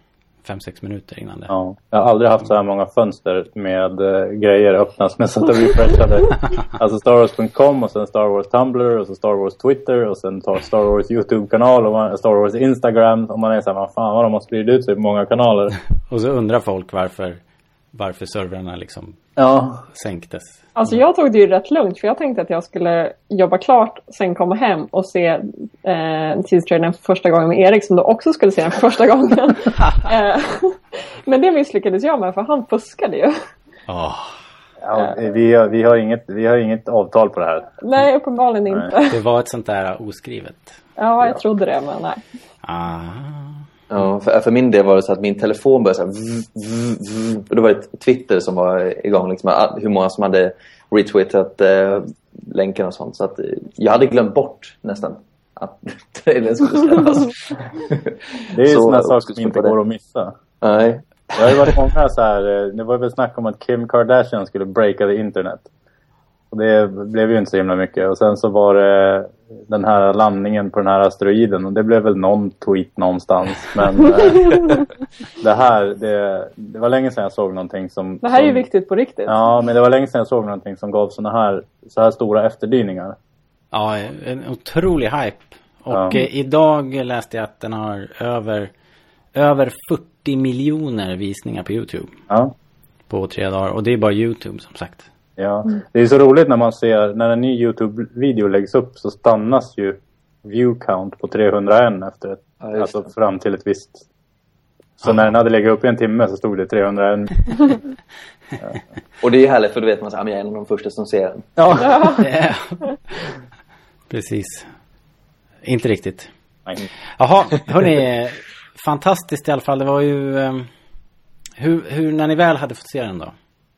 fem sex minuter innan det. Ja. Jag har aldrig haft så här många fönster med eh, grejer öppnas när jag satt och refreshade. alltså Star Wars.com och sen Star Wars Tumblr och så Star Wars Twitter och sen tar Star Wars YouTube-kanal och man, Star Wars Instagram. Och man är såhär, vad fan vad de har spridit ut sig på många kanaler. Och så undrar folk varför, varför servrarna liksom Ja. sänktes. Alltså jag tog det ju rätt lugnt för jag tänkte att jag skulle jobba klart, sen komma hem och se eh, teaser-trailern för första gången med Erik som då också skulle se den för första gången. eh, men det misslyckades jag med för han fuskade ju. Åh, ja vi, har, vi, har inget, vi har inget avtal på det här. Nej, uppenbarligen inte. det var ett sånt där oskrivet. Ja, jag trodde det men nej. Ah. Ja, för, för min del var det så att min telefon började så här, vzz, vzz, vzz. och det var ett Twitter som var igång. Liksom, hur många som hade retweetat eh, länken och sånt. Så att, eh, jag hade glömt bort nästan att trailern skulle släppas. Det är ju Så sådana saker skulle som inte går att missa. Nej. Det har ju varit många så här, eh, det var väl snack om att Kim Kardashian skulle breaka the internet. Och det blev ju inte så himla mycket. Och sen så var det den här landningen på den här asteroiden och det blev väl någon tweet någonstans. Men eh, det här, det, det var länge sedan jag såg någonting som... Det här är ju som, viktigt på riktigt. Ja, men det var länge sedan jag såg någonting som gav såna här, så här stora efterdyningar. Ja, en otrolig hype. Och Ja. eh, idag läste jag att den har över, över 40 miljoner visningar på YouTube. Ja. På tre dagar. Och det är bara YouTube som sagt. Ja, det är så roligt när man ser, när en ny YouTube-video läggs upp så stannas ju view count på 301 efter ett, Ja, alltså det. fram till ett visst. Så Ja. när den hade legat upp i en timme så stod det 301. Och det är ju härligt för då vet man att jag är en av de första som ser den. Ja. Ja. Precis. Inte riktigt. Nej. Jaha, hörni. Fantastiskt i alla fall. Det var ju... ehm, hur, hur, när ni väl hade fått se den då?